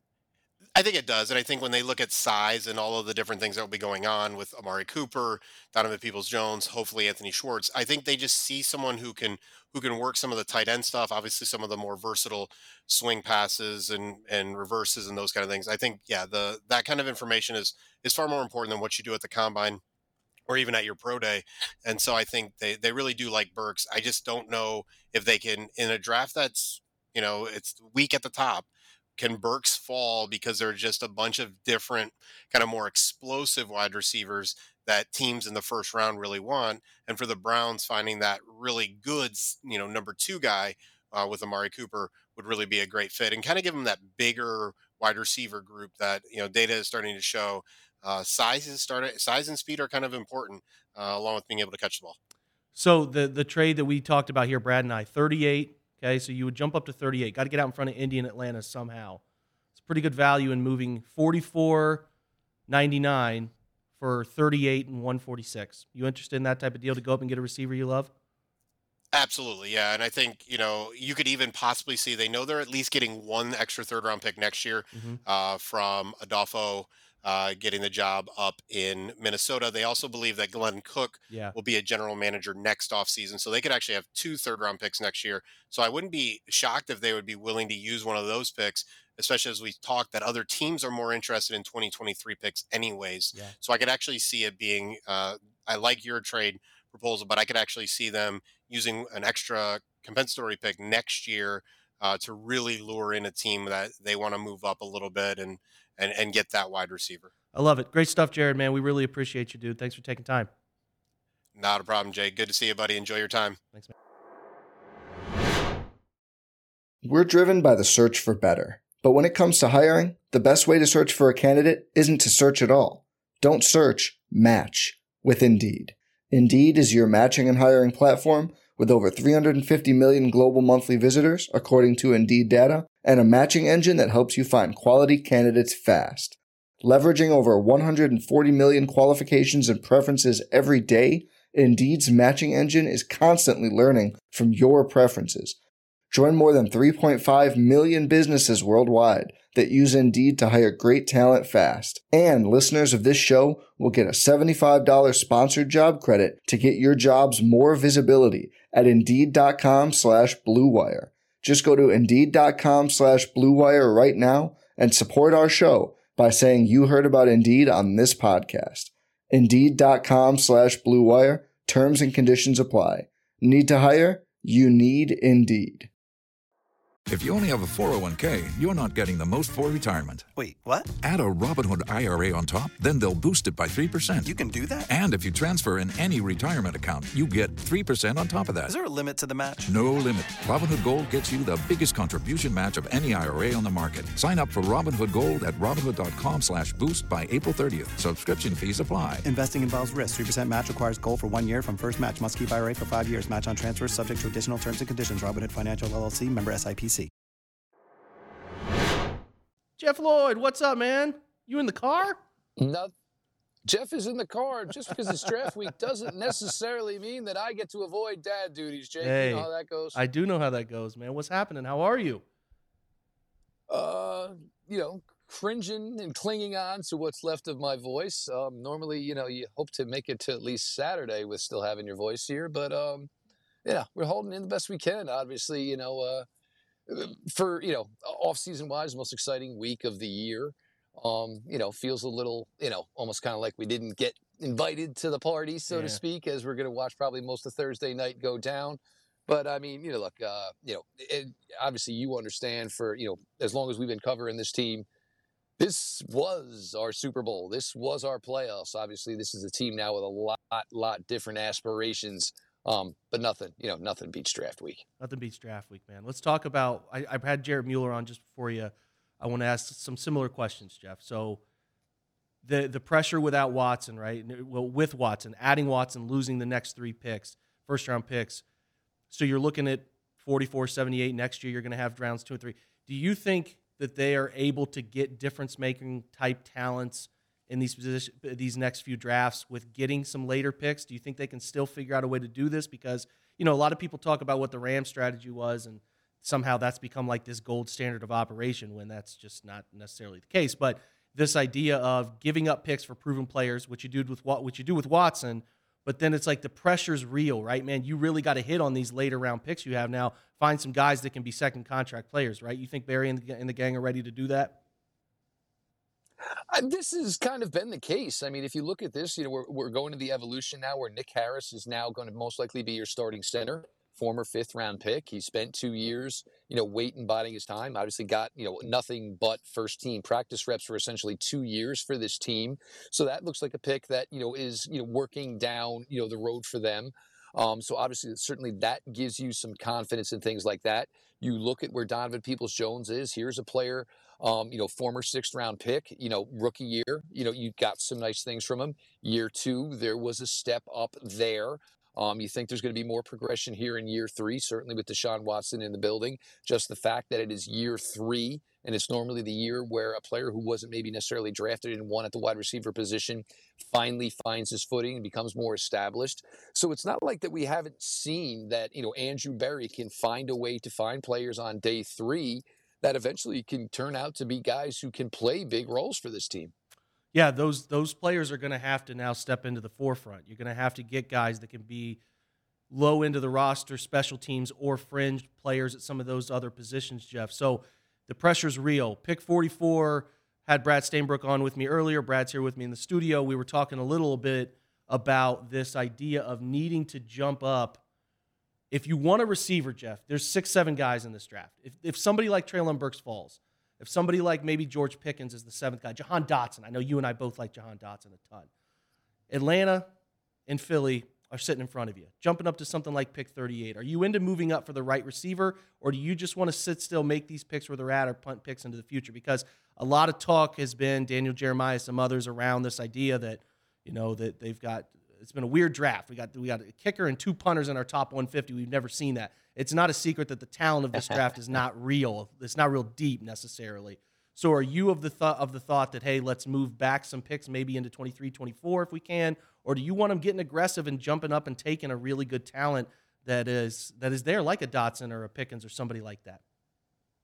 I think it does, and I think when they look at size and all of the different things that will be going on with Amari Cooper, Donovan Peoples Jones, hopefully Anthony Schwartz, I think they just see someone who can who can work some of the tight end stuff, obviously some of the more versatile swing passes and and reverses and those kind of things. I think yeah, the that kind of information is is far more important than what you do at the combine or even at your pro day. And so I think they they really do like Burks. I just don't know if they can in a draft that's you know it's weak at the top can Burks fall because there are just a bunch of different kind of more explosive wide receivers that teams in the first round really want, and for the Browns finding that really good, you know, number two guy uh, with Amari Cooper would really be a great fit, and kind of give them that bigger wide receiver group that you know data is starting to show. Uh, size is started, size and speed are kind of important, uh, along with being able to catch the ball. So the the trade that we talked about here, Brad and I, 38 Okay, so you would jump up to 38. Got to get out in front of Indy and Atlanta somehow. It's pretty good value in moving 44.99 for 38 and 146. You interested in that type of deal to go up and get a receiver you love? Absolutely, yeah. And I think, you know, you could even possibly see they know they're at least getting one extra third round pick next year mm-hmm. uh, from Adofo uh, getting the job up in Minnesota. They also believe that Glenn Cook yeah. will be a general manager next offseason. So they could actually have two third round picks next year. So I wouldn't be shocked if they would be willing to use one of those picks, especially as we talk that other teams are more interested in 2023 picks, anyways. Yeah. So I could actually see it being, uh, I like your trade proposal, but I could actually see them using an extra compensatory pick next year. Uh, to really lure in a team that they want to move up a little bit and and, and get that wide receiver. I love it. Great stuff, Jared, man. We really appreciate you, dude. Thanks for taking time. Not a problem, Jay. Good to see you, buddy. Enjoy your time. Thanks, man. We're driven by the search for better. But when it comes to hiring, the best way to search for a candidate isn't to search at all. Don't search, match with Indeed. Indeed is your matching and hiring platform with over 350 million global monthly visitors, according to Indeed data, and a matching engine that helps you find quality candidates fast. Leveraging over 140 million qualifications and preferences every day, Indeed's matching engine is constantly learning from your preferences. Join more than 3.5 million businesses worldwide that use Indeed to hire great talent fast. And listeners of this show will get a $75 sponsored job credit to get your jobs more visibility at Indeed.com slash BlueWire. Just go to Indeed.com slash BlueWire right now and support our show by saying you heard about Indeed on this podcast. Indeed.com slash BlueWire. Terms and conditions apply. Need to hire? You need Indeed. If you only have a 401k, you're not getting the most for retirement. Wait, what? Add a Robinhood IRA on top, then they'll boost it by 3%. You can do that? And if you transfer in any retirement account, you get 3% on top of that. Is there a limit to the match? No limit. Robinhood Gold gets you the biggest contribution match of any IRA on the market. Sign up for Robinhood Gold at Robinhood.com slash boost by April 30th. Subscription fees apply. Investing involves risk. 3% match requires gold for one year from first match. Must keep IRA for five years. Match on transfers subject to additional terms and conditions. Robinhood Financial LLC member SIPC. Jeff Lloyd, what's up, man? You in the car? No, Jeff is in the car. Just because it's draft week doesn't necessarily mean that I get to avoid dad duties, Jake. Hey, you know how that goes. I do know how that goes, man. What's happening? How are you? uh, you know, cringing and clinging on to what's left of my voice. Um, normally, you know, you hope to make it to at least Saturday with still having your voice here, but um, yeah, we're holding in the best we can. Obviously, you know, uh, for you know, off season wise, most exciting week of the year. Um, you know, feels a little, you know, almost kind of like we didn't get invited to the party, so Yeah. to speak, as we're going to watch probably most of Thursday night go down. But I mean, you know, look, uh, you know, it, obviously you understand for you know as long as we've been covering this team, This was our Super Bowl. This was our playoffs. Obviously, this is a team now with a lot, lot different aspirations. Um, but nothing, you know, nothing beats draft week. Nothing beats draft week, man. Let's talk about. I, I've had Jared Mueller on just before you. I want to ask some similar questions, Jeff. So, the the pressure without Watson, right? Well, with Watson, adding Watson, losing the next three picks, first round picks. So you're looking at 44, 78 next year. You're going to have rounds two and three. Do you think that they are able to get difference making type talents in these position, these next few drafts with getting some later picks? Do you think they can still figure out a way to do this? Because you know a lot of people talk about what the Ram strategy was, and somehow that's become like this gold standard of operation when that's just not necessarily the case. But this idea of giving up picks for proven players, which you do with what you do with Watson, but then it's like the pressure's real, right, man? You really got to hit on these later round picks you have now. Find some guys that can be second contract players, right? You think Berry and the, and the gang are ready to do that? This has kind of been the case. I mean, if you look at this, you know, we're, we're going to the evolution now where Nick Harris is now going to most likely be your starting center former fifth round pick. He spent two years, you know, waiting, biding his time. Obviously, got you know nothing but first team practice reps for essentially two years for this team. So that looks like a pick that you know is you know working down you know the road for them. Um, so obviously, certainly that gives you some confidence in things like that. You look at where Donovan Peoples Jones is. Here's a player, um, you know, former sixth round pick, you know, rookie year. You know, you got some nice things from him. Year two, there was a step up there. Um, you think there's going to be more progression here in year three, certainly with Deshaun Watson in the building. Just the fact that it is year three, and it's normally the year where a player who wasn't maybe necessarily drafted and one at the wide receiver position finally finds his footing and becomes more established. So it's not like that we haven't seen that, you know, Andrew Berry can find a way to find players on day three that eventually can turn out to be guys who can play big roles for this team yeah, those those players are going to have to now step into the forefront. You're going to have to get guys that can be low into the roster, special teams, or fringe players at some of those other positions, Jeff. So the pressure's real. Pick 44 had Brad Stainbrook on with me earlier. Brad's here with me in the studio. We were talking a little bit about this idea of needing to jump up. If you want a receiver, Jeff, there's six, seven guys in this draft. If, if somebody like Treylon Burks falls, if somebody like maybe George Pickens is the seventh guy, Jahan Dotson, I know you and I both like Jahan Dotson a ton. Atlanta and Philly are sitting in front of you, jumping up to something like pick 38. Are you into moving up for the right receiver, or do you just want to sit still, make these picks where they're at, or punt picks into the future? Because a lot of talk has been Daniel Jeremiah, some others around this idea that you know that they've got. It's been a weird draft. We got we got a kicker and two punters in our top 150. We've never seen that it's not a secret that the talent of this draft is not real. It's not real deep necessarily. So are you of the thought of the thought that hey, let's move back some picks maybe into 23, 24 if we can, or do you want them getting aggressive and jumping up and taking a really good talent that is that is there like a Dotson or a Pickens or somebody like that?